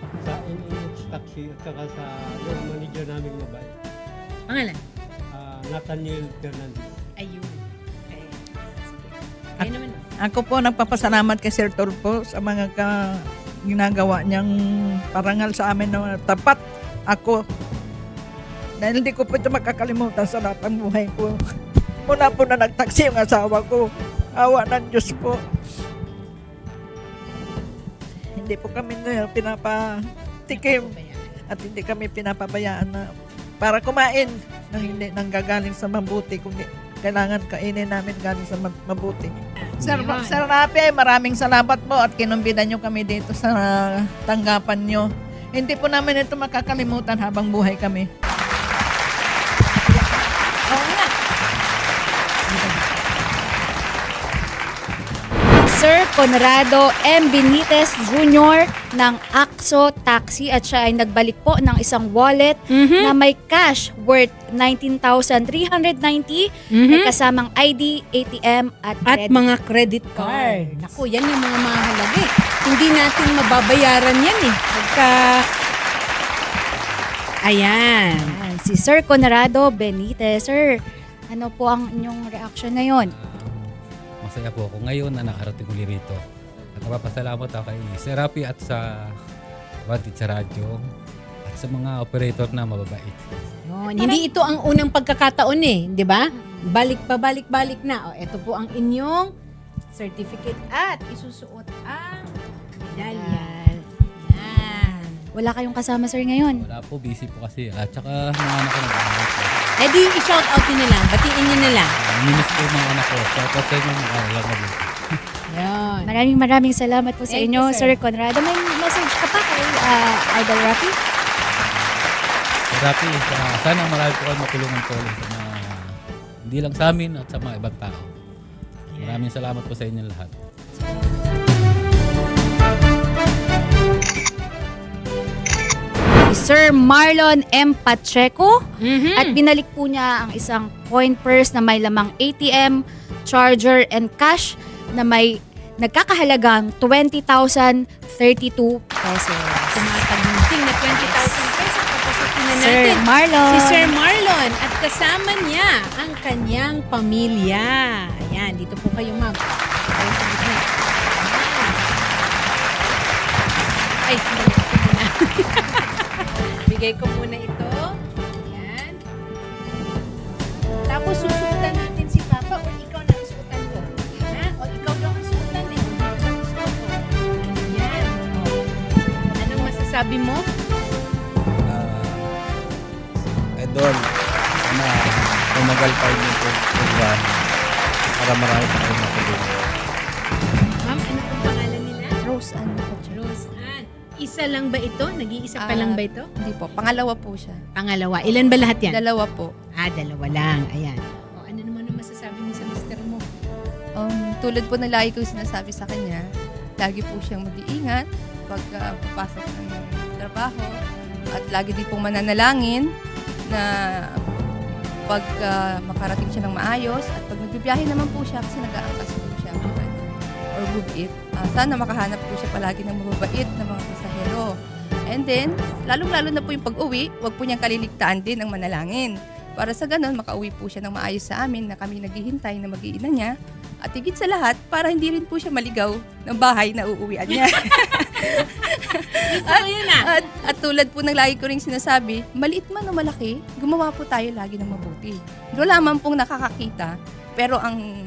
sa NH Taxi at saka sa yung manager namin mabay. Pangalan? Ah, Nathaniel Fernandez. Ayun. Okay. Ayun naman. Ako po nagpapasalamat kay Sir Tulfo sa mga ka ginagawa niyang parangal sa amin na tapat ako. Dahil hindi ko po ito makakalimutan sa lahat ng buhay ko. Muna po na nagtaksi yung asawa ko. Awa ng Diyos po. Hindi po kami na pinapatikim at hindi kami pinapabayaan na para kumain nang hindi nang gagaling sa mabuti kundi kailangan kainin namin galing sa ma- mabuti. Sir, Yun. Sir Rapi, maraming salamat po at kinumbidan nyo kami dito sa tanggapan nyo. Hindi po namin ito makakalimutan habang buhay kami. Conrado M. Benitez Jr. ng Axo Taxi at siya ay nagbalik po ng isang wallet Mhm. na may cash worth 19,390 may kasamang ID, ATM at, At credit mga credit card. cards. Naku, yan yung mga mahalaga eh. Hindi natin mababayaran yan eh. Pagka... Ayan. Ayan, si Sir Conrado Benitez. Sir, ano po ang inyong reaction ngayon? Masaya po ako ngayon na nakarating uli rito. At napapasalamat ako kay Sir Rapi at sa Vantage sa radyo at sa mga operator na mababait. Yun. Hindi ito ang unang pagkakataon eh. Di ba? Balik pa, balik, balik na. O, ito po ang inyong certificate at isusuot ang medalya. Wala kayong kasama sir ngayon? Wala po, busy po kasi. At saka mga anak ko. Eh di, i-shout out nyo nila. Batiin nyo nila. Minis po mga anak ko. Shout out sa inyo mga alam mo. Yun. Maraming maraming salamat po sa Thank inyo, you, sir. Sir Conrado. May message ka pa kay ah, Idol Rafi? Sir Rapi, uh, sana marami po kayo matulungan po ulit sa mga hindi lang sa amin at sa mga ibang tao. Maraming salamat po sa inyo lahat. Sir Marlon M. Pacheco. Mhm. At binalik po niya ang isang coin purse na may lamang ATM, charger, and cash na may nagkakahalagang 20,032 pesos. Tumatagunting na 20,000 pesos. Sir natin. Marlon. Si Sir Marlon at kasama niya ang kanyang pamilya. Ayan, dito po kayo. Ayan. Ay, muna. Bigay ko muna ito. Ayan. Tapos susutan natin si Papa o ikaw na ang suotan ko. Ha? O ikaw daw ang suotan eh. Ang suot ko. Ayan. O. Anong masasabi mo? uh, idol na tumagal pa rin yung program para marami pa kayo matulungan. Ma'am, ano pong pangalan nila? Rose Ann. Isa lang ba ito? Nag-iisa pa Ah, lang ba ito? Hindi po. Pangalawa po siya. Pangalawa. Ilan ba lahat yan? Dalawa po. ah, dalawa lang. Ayan. O, ano naman ang masasabi mo sa mister mo? Um, tulad po na lagi ko sinasabi sa kanya, lagi po siyang mag-iingat pag ah, papasok ng trabaho at lagi din pong mananalangin na pag ah, makarating siya ng maayos at pag nagbibiyahe naman po siya kasi nag-aangkas po siya or move it. Ah, sana makahanap po siya palagi ng mababait na mga pasahero. And then, lalong-lalo na po yung pag-uwi, wag po niyang kaliligtaan din ang manalangin. Para sa ganun, makauwi po siya ng maayos sa amin na kami naghihintay na mag-iina niya. At higit sa lahat, para hindi rin po siya maligaw ng bahay na uuwian niya. Yun ah. at, at tulad po ng lagi ko rin sinasabi, maliit man o malaki, gumawa po tayo lagi ng mabuti. Wala man pong nakakakita, pero ang